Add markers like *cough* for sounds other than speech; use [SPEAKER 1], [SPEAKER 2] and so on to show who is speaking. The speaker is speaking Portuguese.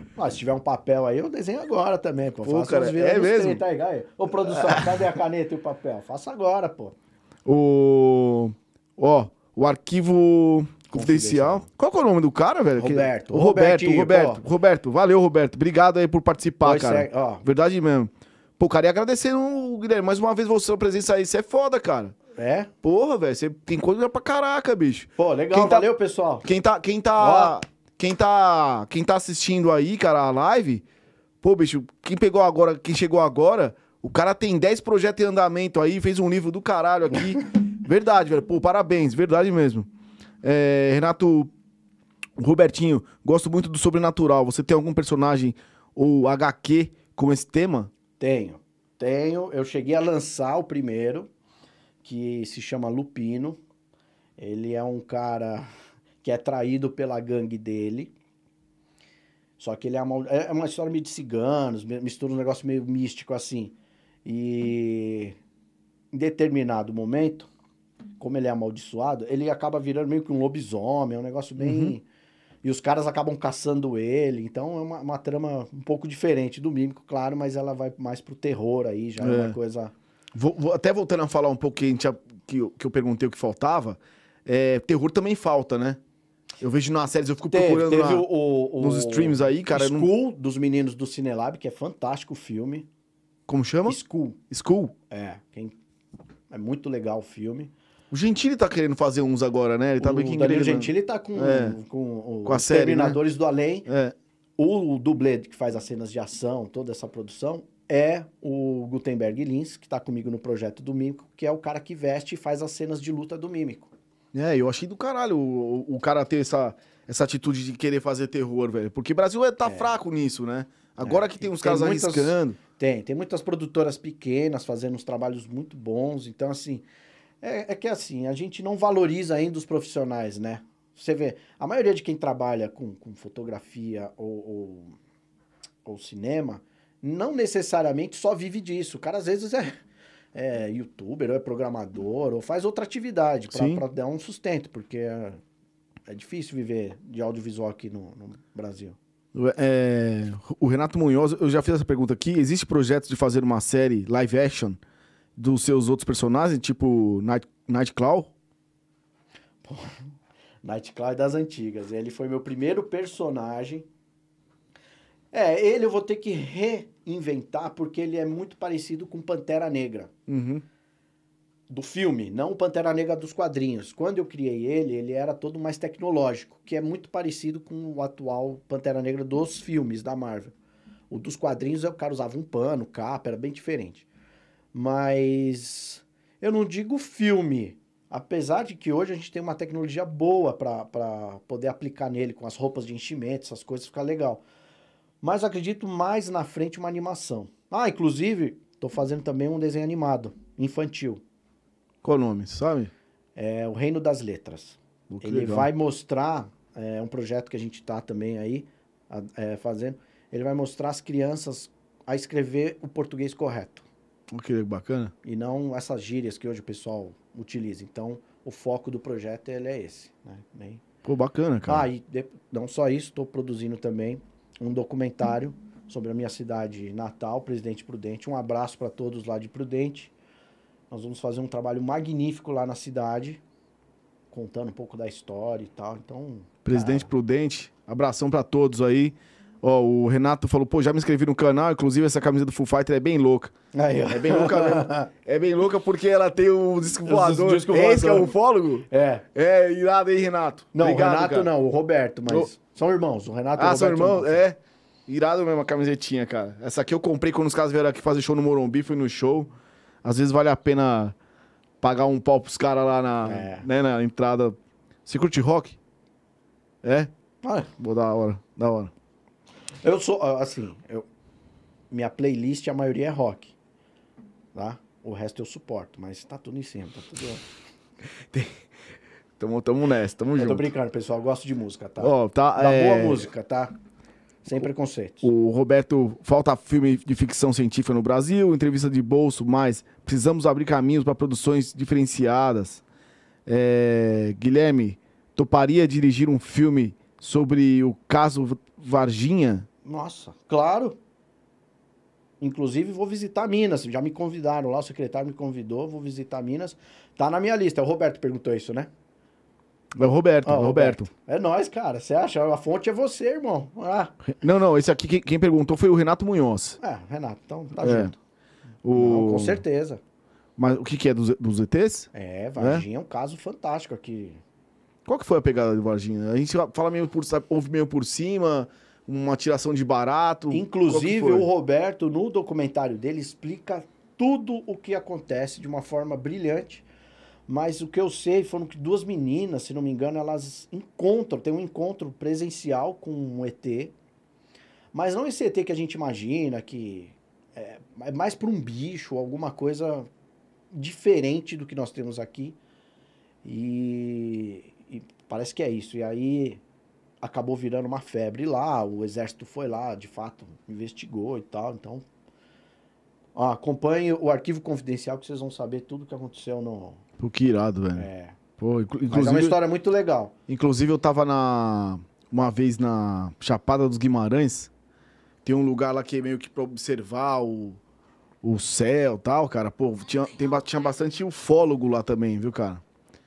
[SPEAKER 1] Ah, se tiver um papel aí, eu desenho agora também, pô.
[SPEAKER 2] Pô,
[SPEAKER 1] Faça
[SPEAKER 2] cara, é mesmo?
[SPEAKER 1] 30 aí, aí. Ô, produção, *laughs* cadê a caneta e o papel? Faça agora, pô.
[SPEAKER 2] O. Ó, o arquivo confidencial. Qual que é o nome do cara, velho?
[SPEAKER 1] Roberto.
[SPEAKER 2] O Roberto, o Roberto.
[SPEAKER 1] pô.
[SPEAKER 2] Roberto, valeu, Roberto. Obrigado aí por participar,
[SPEAKER 1] Pois
[SPEAKER 2] cara.
[SPEAKER 1] é, ó.
[SPEAKER 2] Verdade mesmo. Pô, cara, e agradecendo o Guilherme mais uma vez você, sua presença aí. Você é foda, cara.
[SPEAKER 1] É?
[SPEAKER 2] Porra, velho, você tem coisa pra caraca, bicho.
[SPEAKER 1] Pô, legal,
[SPEAKER 2] Quem tá-
[SPEAKER 1] valeu, pessoal.
[SPEAKER 2] Quem tá, quem tá, quem tá, quem tá assistindo aí, cara, a live, pô, bicho, quem pegou agora, quem chegou agora, o cara tem 10 projetos em andamento aí, fez um livro do caralho aqui. *laughs* verdade, velho. Pô, parabéns, verdade mesmo. É, Renato Robertinho, gosto muito do sobrenatural. Você tem algum personagem ou HQ com esse tema?
[SPEAKER 1] Tenho. Tenho. Eu cheguei a lançar o primeiro, que se chama Lupino. Ele é um cara que é traído pela gangue dele. Só que ele é uma, é uma história meio de ciganos, mi- mistura um negócio meio místico assim. E em determinado momento, como ele é amaldiçoado, ele acaba virando meio que um lobisomem, é um negócio bem. E os caras acabam caçando ele. Então é uma, uma trama um pouco diferente do Mímico, claro, mas ela vai mais pro terror aí, já é,
[SPEAKER 2] É.
[SPEAKER 1] uma coisa.
[SPEAKER 2] Vou- vou- até voltando a falar um pouco que, a gente que, eu, que eu perguntei o que faltava, é, terror também falta, né? Eu vejo nas séries, eu fico
[SPEAKER 1] Teve,
[SPEAKER 2] procurando
[SPEAKER 1] teve
[SPEAKER 2] na-
[SPEAKER 1] o, o- o-
[SPEAKER 2] nos streams aí, cara. não-
[SPEAKER 1] School dos meninos do Cinelab, que é fantástico o filme.
[SPEAKER 2] Como chama?
[SPEAKER 1] School.
[SPEAKER 2] School?
[SPEAKER 1] É, quem... é muito legal o filme.
[SPEAKER 2] O Gentili tá querendo fazer uns agora, né? Ele tá
[SPEAKER 1] o
[SPEAKER 2] meio que
[SPEAKER 1] Danilo. Gentili tá com,
[SPEAKER 2] É.
[SPEAKER 1] com, o-
[SPEAKER 2] Com a
[SPEAKER 1] os
[SPEAKER 2] série, né?
[SPEAKER 1] Terminadores do Além.
[SPEAKER 2] É.
[SPEAKER 1] O, dublê que faz as cenas de ação, toda essa produção, é o Gutenberg Lins, que tá comigo no projeto do Mímico, que é o cara que veste e faz as cenas de luta do Mímico.
[SPEAKER 2] É, eu achei do caralho o, o- o cara ter essa, essa atitude de querer fazer terror, velho. Porque o Brasil é, tá fraco nisso, né? Agora que tem uns caras
[SPEAKER 1] muitas-
[SPEAKER 2] arriscando.
[SPEAKER 1] Tem, tem muitas produtoras pequenas fazendo uns trabalhos muito bons. Então, assim, é, é que assim, a gente não valoriza ainda os profissionais, né? Você vê, a maioria de quem trabalha com, com fotografia ou, ou, ou cinema, não necessariamente só vive disso. O cara, às vezes, é, é youtuber, ou é programador, ou faz outra atividade para dar um sustento, porque é, é difícil viver de audiovisual aqui no, no Brasil.
[SPEAKER 2] É, o Renato Munhoz, eu já fiz essa pergunta aqui. Existe projeto de fazer uma série live action dos seus outros personagens, tipo Night, Nightclaw? *laughs*
[SPEAKER 1] Nightclaw é das antigas. Ele foi meu primeiro personagem. É, ele eu vou ter que reinventar porque ele é muito parecido com Pantera Negra.
[SPEAKER 2] Uhum.
[SPEAKER 1] Do filme, não o Pantera Negra dos quadrinhos. Quando eu criei ele, ele era todo mais tecnológico, que é muito parecido com o atual Pantera Negra dos filmes da Marvel. O dos quadrinhos, o cara usava um pano, capa, era bem diferente. Mas eu não digo filme, apesar de que hoje a gente tem uma tecnologia boa para poder aplicar nele, com as roupas de enchimento, essas coisas, fica legal. Mas acredito mais na frente uma animação. Ah, inclusive, estou fazendo também um desenho animado, infantil.
[SPEAKER 2] Qual o nome, sabe?
[SPEAKER 1] É o Reino das Letras.
[SPEAKER 2] Que
[SPEAKER 1] Ele
[SPEAKER 2] legal.
[SPEAKER 1] vai mostrar, é um projeto que a gente está também aí é, fazendo, ele vai mostrar as crianças a escrever o português correto.
[SPEAKER 2] Pô, Que bacana.
[SPEAKER 1] E não essas gírias que hoje o pessoal utiliza. Então, o foco do projeto ele é esse. Né? Bem...
[SPEAKER 2] Pô, bacana, cara.
[SPEAKER 1] Ah, e de- não só isso, estou produzindo também um documentário sobre a minha cidade natal, Presidente Prudente. Um abraço para todos lá de Prudente. Nós vamos fazer um trabalho magnífico lá na cidade, contando um pouco da história e tal. Então,
[SPEAKER 2] Presidente Prudente, abração pra todos aí. Ó, o Renato falou, pô, já me inscrevi no canal, inclusive essa camisa do Full Fighter é bem louca.
[SPEAKER 1] Aí, ó.
[SPEAKER 2] É bem louca mesmo. É bem louca porque ela tem o disco voador.
[SPEAKER 1] disco
[SPEAKER 2] Esse que é
[SPEAKER 1] voador.
[SPEAKER 2] o ufólogo?
[SPEAKER 1] É.
[SPEAKER 2] É, irado aí, Renato.
[SPEAKER 1] Não,
[SPEAKER 2] Obrigado,
[SPEAKER 1] o Renato
[SPEAKER 2] cara.
[SPEAKER 1] não, o Roberto, mas são irmãos. O Renato e o
[SPEAKER 2] Ah, são
[SPEAKER 1] Roberto
[SPEAKER 2] irmãos? É. Irado mesmo a camisetinha, cara. Essa aqui eu comprei quando os caras vieram aqui fazer show no Morumbi, fui no show. Às vezes vale a pena pagar um pau pros caras lá na,
[SPEAKER 1] É.
[SPEAKER 2] né, na entrada. Você curte rock? É?
[SPEAKER 1] Ah,
[SPEAKER 2] Vou da hora, da hora.
[SPEAKER 1] Eu sou, assim, eu, minha playlist, a maioria é rock, tá? O resto eu suporto, mas tá tudo em cima, tá tudo... *laughs*
[SPEAKER 2] Tamo, tamo nessa, tamo
[SPEAKER 1] Eu tô
[SPEAKER 2] junto.
[SPEAKER 1] brincando, pessoal, eu gosto de música, tá?
[SPEAKER 2] Ó, tá,
[SPEAKER 1] da
[SPEAKER 2] é,
[SPEAKER 1] boa música, tá? Sem preconceitos.
[SPEAKER 2] O Roberto, falta filme de ficção científica no Brasil, entrevista de bolso, mas precisamos abrir caminhos para produções diferenciadas. É, Guilherme, toparia dirigir um filme sobre o caso Varginha?
[SPEAKER 1] Nossa, claro. Inclusive, vou visitar Minas. Já me convidaram lá, o secretário me convidou, vou visitar Minas. Tá na minha lista. O Roberto perguntou isso, né?
[SPEAKER 2] É o Roberto,
[SPEAKER 1] Ó,
[SPEAKER 2] é o Roberto.
[SPEAKER 1] É nós, cara. Você acha? A fonte é você, irmão. Ah,
[SPEAKER 2] Não, não, esse aqui quem, perguntou foi o Renato Munhoz.
[SPEAKER 1] é, Renato, então tá
[SPEAKER 2] É.
[SPEAKER 1] junto.
[SPEAKER 2] O...
[SPEAKER 1] Não, com certeza.
[SPEAKER 2] Mas o que, que é dos, dos ETs?
[SPEAKER 1] É, Varginha é um caso fantástico aqui.
[SPEAKER 2] Qual que foi a pegada de Varginha? A gente fala meio por, ouve meio por cima, uma tiração de barato.
[SPEAKER 1] Inclusive, o Roberto, no documentário dele, explica tudo o que acontece de uma forma brilhante. Mas o que eu sei foram que duas meninas, se não me engano, elas encontram, tem um encontro presencial com um ET. Mas não esse ET que a gente imagina, que é é mais para um bicho, alguma coisa diferente do que nós temos aqui. E, e parece que é isso. E aí acabou virando uma febre lá, o exército foi lá, de fato, investigou e tal. Então, ó, acompanhe o arquivo confidencial que vocês vão saber tudo que aconteceu no.
[SPEAKER 2] Pô, que irado, velho.
[SPEAKER 1] É.
[SPEAKER 2] Pô, inclu-
[SPEAKER 1] Mas é uma
[SPEAKER 2] inclusive,
[SPEAKER 1] história muito legal.
[SPEAKER 2] inclusive, eu tava na. Uma vez na Chapada dos Guimarães. Tem um lugar lá que é meio que pra observar o, o céu e tal, cara. Pô, tinha, tem, tinha bastante ufólogo lá também, viu, cara?